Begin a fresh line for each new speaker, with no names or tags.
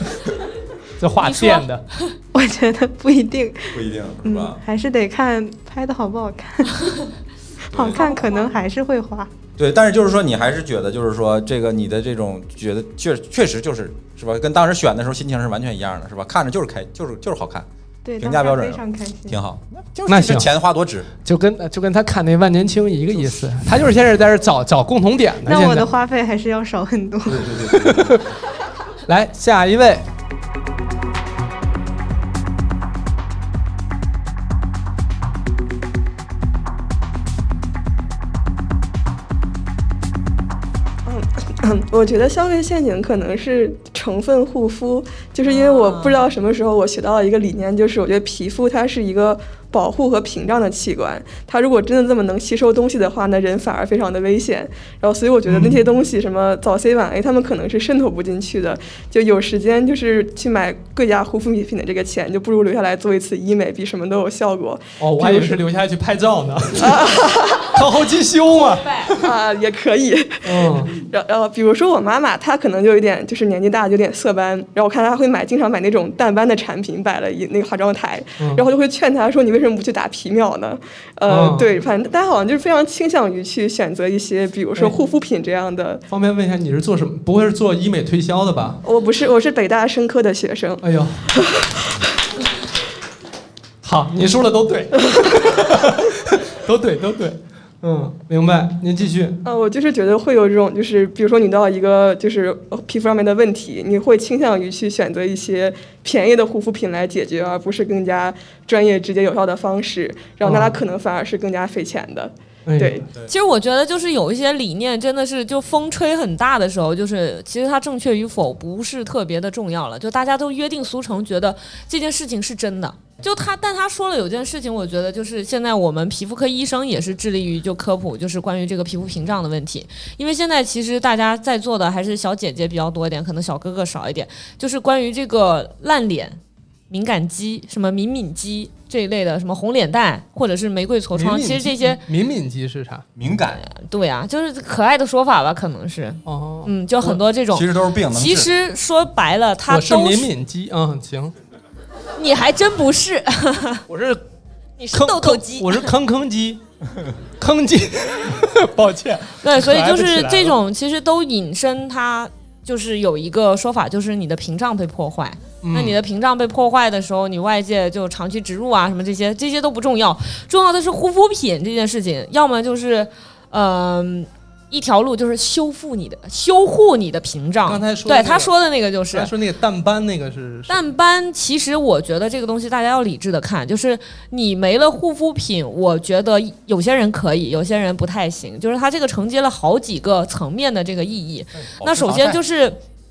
这话
你说
变的，
我觉得不一定，
不一定是
嗯，还是得看拍的好不好 看，好看可能还是会花。
对，但是就是说，你还是觉得，就是说，这个你的这种觉得确确实就是是吧？跟当时选的时候心情是完全一样的，是吧？看着就是开，就是就是好看，
对，
评价标
当
准
时非常开心
挺。好。
嗯
就是
那
这
行
钱花多值，
就跟就跟他看那万年青一个意思，他就是现在在这找找共同点呢。
那我
现
的
在
花费还是要少很多。
来下一位，
嗯， 我觉得消费陷阱可能是成分护肤，就是因为我不知
啊
道什么时候我学到了一个理念，就是我觉得皮肤它是一个保护和屏障的器官，它如果真的这么能吸收东西的话，那人反而非常的危险。然后，所以我觉得那
嗯
些东西，什么早 C 晚 A，他们可能是渗透不进去的。就有时间就是去买贵价护肤品的这个钱，就不如留下来做一次医美，比什么都有效果。
哦，我还以为 是留下去拍照呢， 靠后进修嘛。
啊，也可以。
嗯，
然然后，比如说我妈妈，她可能就有点，就是年纪大，有点色斑。然后我看她会买，经常买那种淡斑的产品，摆了一那个化妆台，然后就会劝她说：“你为什么不去打皮秒呢？”呃，
嗯
对，反正大家好像就是非常倾向于去选择一些，比如说
哎
护肤品这样的。
方便问一下你是做什么？不会是做医美推销的吧？
我不是，我是北大生科的学生。
哎呦， 好，你说的都对， 都对，都对。嗯，明白。您继续。
呃，我就是觉得会有这种，就是比如说你到一个就是呃皮肤上面的问题，你会倾向于去选择一些便宜的护肤品来解决，而不是更加专业、直接、有效的方式。然后那它
哦
可能反而是更加费钱的。
哎、
对，，
其实我觉得就是有一些理念真的是就风吹很大的时候，就是其实它正确与否不是特别的重要了，就大家都约定俗成，觉得这件事情是真的。就他，但他说了有件事情，我觉得就是现在我们皮肤科医生也是致力于就科普，就是关于这个皮肤屏障的问题。因为现在其实大家在座的还是小姐姐比较多一点，可能小哥哥少一点，就是关于这个烂脸、敏感肌、什么敏敏肌这一类的，什么红脸蛋或者是玫瑰痤
敏
疮，
敏
其实这
肌
些
敏敏肌是啥？
敏感
对呀、就是可爱的说法吧，可能是，
哦，
嗯，就很多这种
其。实都是病，能治
其实说白了，它
我是
都
敏
是
敏肌。嗯，行，
你还真不是，
我是
你是
坑
痘痘肌
坑。我是坑坑肌，坑肌。 抱歉，
对，所以就
可爱
是
不起来
这
了
种，其实都引申它就是有一个说法，就是你的屏障被破坏。那
嗯
你的屏障被破坏的时候，你外界就长期植入啊，什么这些，这些都不重要，重要的是护肤品这件事情，要么就是，嗯、一条路就是修复你的、修护你的屏障。
刚才说的
对
那个
他说的那个就是
他，说那个淡斑那个是，
淡斑，其实我觉得这个东西大家要理智的看，就是你没了护肤品，我觉得有些人可以，有些人不太行，就是它这个承接了好几个层面的这个意义。那首先就是是，